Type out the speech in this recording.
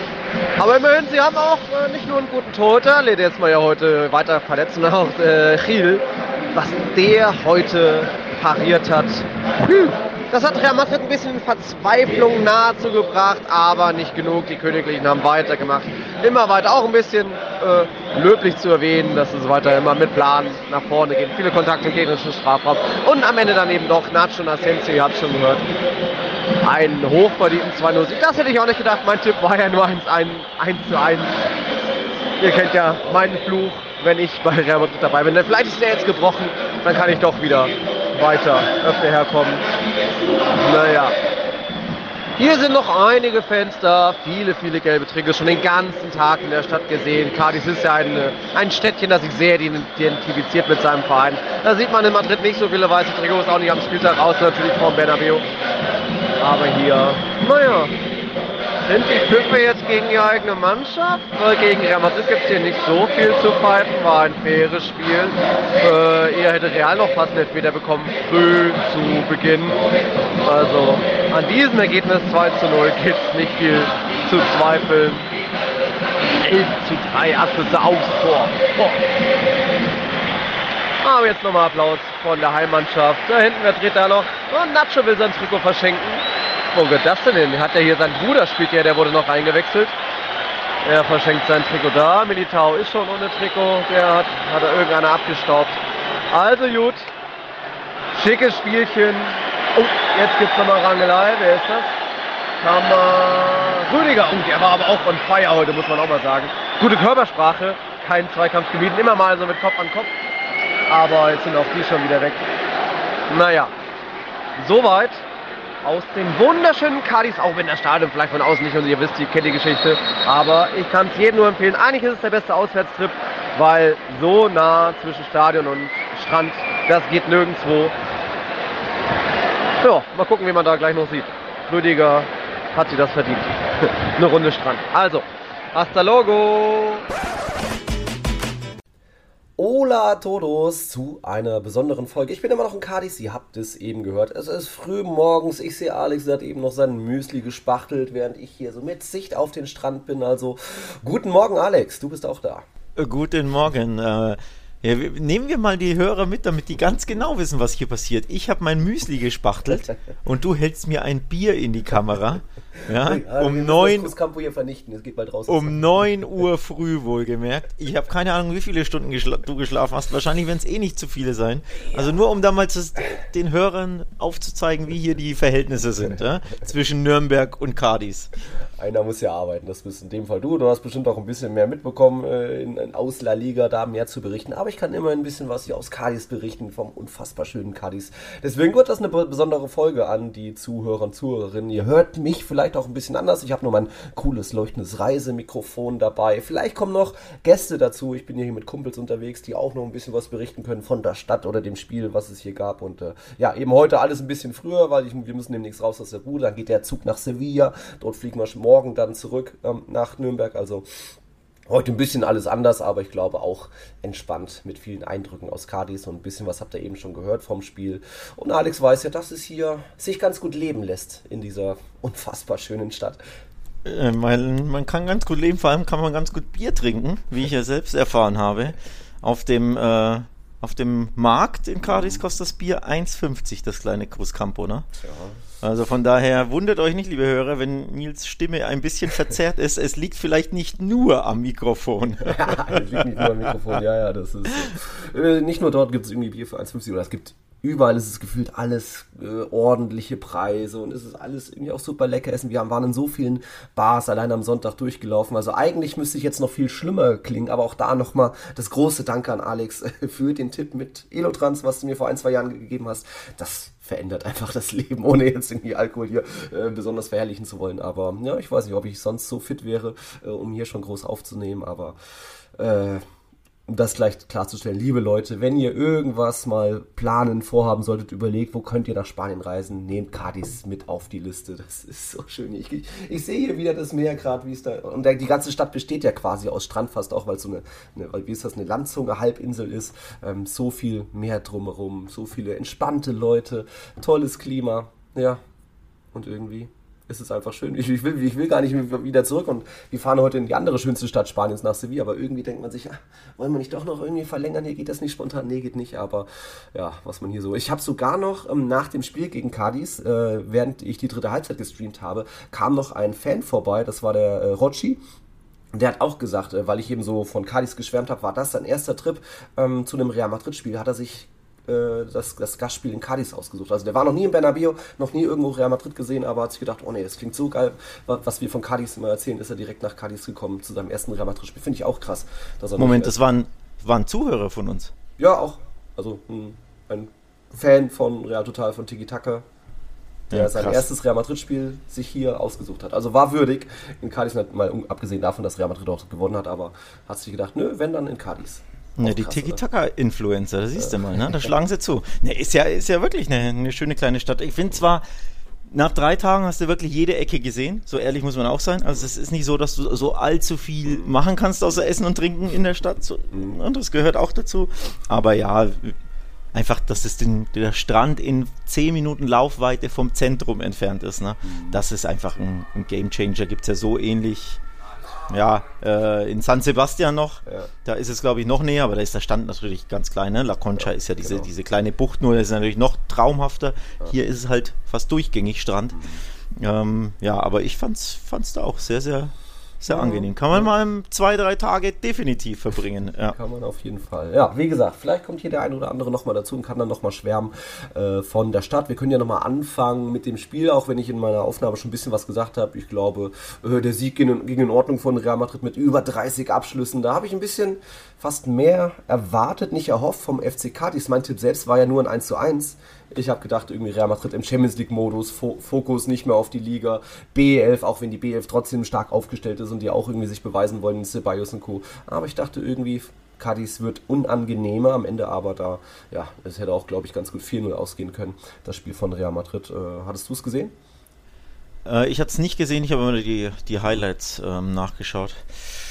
Aber immerhin, sie haben auch äh, nicht nur einen guten Torhüter, der jetzt mal ja heute weiter verletzt, sondern auch äh, Gil, was der heute pariert hat. Das hat Real Madrid ein bisschen Verzweiflung nahezugebracht, aber nicht genug. Die Königlichen haben weitergemacht. Immer weiter, auch ein bisschen äh, löblich zu erwähnen, dass es weiter immer mit Plan nach vorne geht. Viele Kontakte im gegnerischen Strafraum. Und am Ende dann eben doch Nacho und Asensio, ihr habt schon gehört. Ein hochverdienten 2-0. Das hätte ich auch nicht gedacht. Mein Tipp war ja nur 1, 1, 1 zu 1. Ihr kennt ja meinen Fluch, wenn ich bei Real Madrid dabei bin. Vielleicht ist der jetzt gebrochen, dann kann ich doch wieder weiter öfter herkommen. Naja. Hier sind noch einige da, viele, viele gelbe Trikots, schon den ganzen Tag in der Stadt gesehen. Cadiz ist ja ein, ein Städtchen, das sich sehr identifiziert mit seinem Verein. Da sieht man in Madrid nicht so viele weiße Trikots, auch nicht am Spieltag aus, natürlich vom Bernabeu. Aber hier, naja, sind die Pfiffe jetzt gegen die eigene Mannschaft? Weil gegen Real Madrid gibt es hier nicht so viel zu pfeifen, war ein faires Spiel. Äh, eher hätte Real noch fast einen Elfmeter bekommen, früh zu Beginn. Also an diesem Ergebnis 2 zu 0 gibt es nicht viel zu zweifeln. 11 zu 3 Abschlüsse aufs Tor. Aber jetzt nochmal Applaus von der Heimmannschaft. Da hinten, wer dreht da noch? Und Nacho will sein Trikot verschenken. Wo geht das denn? Hat er hier sein Bruder spielt ja, der wurde noch eingewechselt. Er verschenkt sein Trikot da. Militao ist schon ohne Trikot. Der hat, hat er irgendeiner abgestaubt. Also gut. Schickes Spielchen. Oh, jetzt gibt's nochmal Rangelei. Wer ist das? Kammer Rüdiger. Oh, der war aber auch on fire heute, muss man auch mal sagen. Gute Körpersprache. Kein Zweikampf gemieden. Immer mal so mit Kopf an Kopf. Aber jetzt sind auch die schon wieder weg. Naja. Soweit aus dem wunderschönen Cadiz, auch wenn das Stadion vielleicht von außen nicht und ihr wisst, ihr kennt die Geschichte, aber ich kann es jedem nur empfehlen. Eigentlich ist es der beste Auswärtstrip, weil so nah zwischen Stadion und Strand, das geht nirgendwo. Ja, mal gucken, wie man da gleich noch sieht. Rüdiger hat sie das verdient. Eine Runde Strand. Also, hasta logo! Hola todos zu einer besonderen Folge. Ich bin immer noch in Cadiz, ihr habt es eben gehört. Es ist früh morgens, ich sehe Alex hat eben noch sein Müsli gespachtelt, während ich hier so mit Sicht auf den Strand bin. Also guten Morgen Alex, du bist auch da. Äh, guten Morgen. Äh, ja, nehmen wir mal die Hörer mit, damit die ganz genau wissen, was hier passiert. Ich habe mein Müsli gespachtelt und du hältst mir ein Bier in die Kamera. Ja, um 9 Um 9 Uhr früh wohlgemerkt. Ich habe keine Ahnung, wie viele Stunden geschla du geschlafen hast. Wahrscheinlich werden es eh nicht zu viele sein. Also nur um damals den Hörern aufzuzeigen, wie hier die Verhältnisse sind ja? zwischen Nürnberg und Cadiz. Einer muss ja arbeiten, das bist in dem Fall du. Du hast bestimmt auch ein bisschen mehr mitbekommen äh, in, in aus La Liga, da mehr zu berichten. Aber ich kann immer ein bisschen was hier aus Cadiz berichten, vom unfassbar schönen Cadiz. Deswegen wird das eine besondere Folge an die Zuhörer und Zuhörerinnen. Ihr hört mich vielleicht auch ein bisschen anders. Ich habe nur mein cooles leuchtendes Reisemikrofon dabei. Vielleicht kommen noch Gäste dazu. Ich bin hier mit Kumpels unterwegs, die auch noch ein bisschen was berichten können von der Stadt oder dem Spiel, was es hier gab. Und äh, ja, eben heute alles ein bisschen früher, weil ich, wir müssen demnächst raus aus der Bude. Dann geht der Zug nach Sevilla. Dort fliegen wir morgen dann zurück ähm, nach Nürnberg. Also Heute ein bisschen alles anders, aber ich glaube auch entspannt mit vielen Eindrücken aus Cadiz und ein bisschen was habt ihr eben schon gehört vom Spiel. Und Alex weiß ja, dass es hier sich ganz gut leben lässt in dieser unfassbar schönen Stadt. Äh, man, man kann ganz gut leben, vor allem kann man ganz gut Bier trinken, wie ich ja selbst erfahren habe. Auf dem, äh, auf dem Markt in Cadiz kostet das Bier 1,50, das kleine Cruzcampo, ne? Ja, also von daher wundert euch nicht, liebe Hörer, wenn Nils Stimme ein bisschen verzerrt ist. Es liegt vielleicht nicht nur am Mikrofon. es liegt nicht nur am Mikrofon, ja, ja, das ist so. Äh, nicht nur dort gibt es irgendwie Bier für 1,50 oder es gibt überall ist es gefühlt alles äh, ordentliche Preise und es ist alles irgendwie auch super lecker essen. Wir waren in so vielen Bars allein am Sonntag durchgelaufen. Also eigentlich müsste ich jetzt noch viel schlimmer klingen, aber auch da nochmal das große Danke an Alex für den Tipp mit Elotrans, was du mir vor ein, zwei Jahren gegeben hast. Das verändert einfach das Leben, ohne jetzt irgendwie Alkohol hier äh, besonders verherrlichen zu wollen. Aber ja, ich weiß nicht, ob ich sonst so fit wäre, äh, um hier schon groß aufzunehmen, aber äh, um das gleich klarzustellen, liebe Leute, wenn ihr irgendwas mal planen, vorhaben solltet, überlegt, wo könnt ihr nach Spanien reisen, nehmt Cadiz mit auf die Liste. Das ist so schön. Ich, ich, ich sehe hier wieder das Meer gerade, wie es da. Und die ganze Stadt besteht ja quasi aus Strand fast auch, weil es so eine, eine, wie ist das, eine Landzunge, Halbinsel ist. Ähm, so viel Meer drumherum, so viele entspannte Leute, tolles Klima. Ja. Und irgendwie ist es einfach schön. Ich, ich, will, ich will gar nicht wieder zurück und wir fahren heute in die andere schönste Stadt Spaniens nach Sevilla, aber irgendwie denkt man sich, ja, wollen wir nicht doch noch irgendwie verlängern? Hier geht das nicht spontan. Nee, geht nicht, aber ja, was man hier so. Ich habe sogar noch ähm, nach dem Spiel gegen Cadiz, äh, während ich die dritte Halbzeit gestreamt habe, kam noch ein Fan vorbei, das war der äh, Rocci. Der hat auch gesagt, äh, weil ich eben so von Cadiz geschwärmt habe, war das sein erster Trip ähm, zu einem Real Madrid-Spiel. Hat er sich äh, das, das Gastspiel in Cadiz ausgesucht. Also der war noch nie in Bernabeu, noch nie irgendwo Real Madrid gesehen, aber hat sich gedacht, oh nee, das klingt so geil, was wir von Cadiz immer erzählen, ist er direkt nach Cadiz gekommen zu seinem ersten Real Madrid-Spiel. Finde ich auch krass. Moment, das waren, waren Zuhörer von uns? Ja, auch. Also ein, ein Fan von Real Total, von Tiki Taka, der ja, sein erstes Real Madrid-Spiel sich hier ausgesucht hat. Also war würdig in Cadiz, mal abgesehen davon, dass Real Madrid auch gewonnen hat, aber hat sich gedacht, nö, wenn dann in Cadiz. Ja, die Tiki-Taka-Influencer, da siehst du mal, ne? da schlagen sie zu. Ne, ist, ja, ist ja wirklich eine, eine schöne kleine Stadt. Ich finde zwar, nach drei Tagen hast du wirklich jede Ecke gesehen, so ehrlich muss man auch sein. Also es ist nicht so, dass du so allzu viel machen kannst außer Essen und Trinken in der Stadt. So, und ne, das gehört auch dazu. Aber ja, einfach, dass es den, der Strand in zehn Minuten Laufweite vom Zentrum entfernt ist. Ne? Mhm. Das ist einfach ein, ein Game Changer. Gibt es ja so ähnlich ja, äh, in San Sebastian noch. Ja. Da ist es, glaube ich, noch näher, aber da ist der Stand natürlich ganz klein. Ne? La Concha ja, ist ja diese, genau. diese kleine Bucht, nur das ist natürlich noch traumhafter. Ja. Hier ist es halt fast durchgängig Strand. Mhm. Ähm, ja, aber ich fand's, fand's da auch sehr, sehr sehr ja, angenehm. Kann man mal zwei, drei Tage definitiv verbringen. Ja. Kann man auf jeden Fall. Ja, wie gesagt, vielleicht kommt hier der eine oder andere nochmal dazu und kann dann nochmal schwärmen äh, von der Stadt. Wir können ja nochmal anfangen mit dem Spiel, auch wenn ich in meiner Aufnahme schon ein bisschen was gesagt habe. Ich glaube, äh, der Sieg ging in, ging in Ordnung von Real Madrid mit über 30 Abschlüssen. Da habe ich ein bisschen fast mehr erwartet, nicht erhofft vom FCK. Dies mein Tipp selbst war ja nur ein 1 zu 1. Ich habe gedacht, irgendwie Real Madrid im Champions League-Modus, Fokus nicht mehr auf die Liga, B11, auch wenn die B11 trotzdem stark aufgestellt ist und die auch irgendwie sich beweisen wollen, Ceballos und Co. Aber ich dachte irgendwie, Cadiz wird unangenehmer am Ende, aber da, ja, es hätte auch, glaube ich, ganz gut 4-0 ausgehen können, das Spiel von Real Madrid. Äh, hattest du es gesehen? Äh, ich hatte es nicht gesehen, ich habe immer die, die Highlights ähm, nachgeschaut.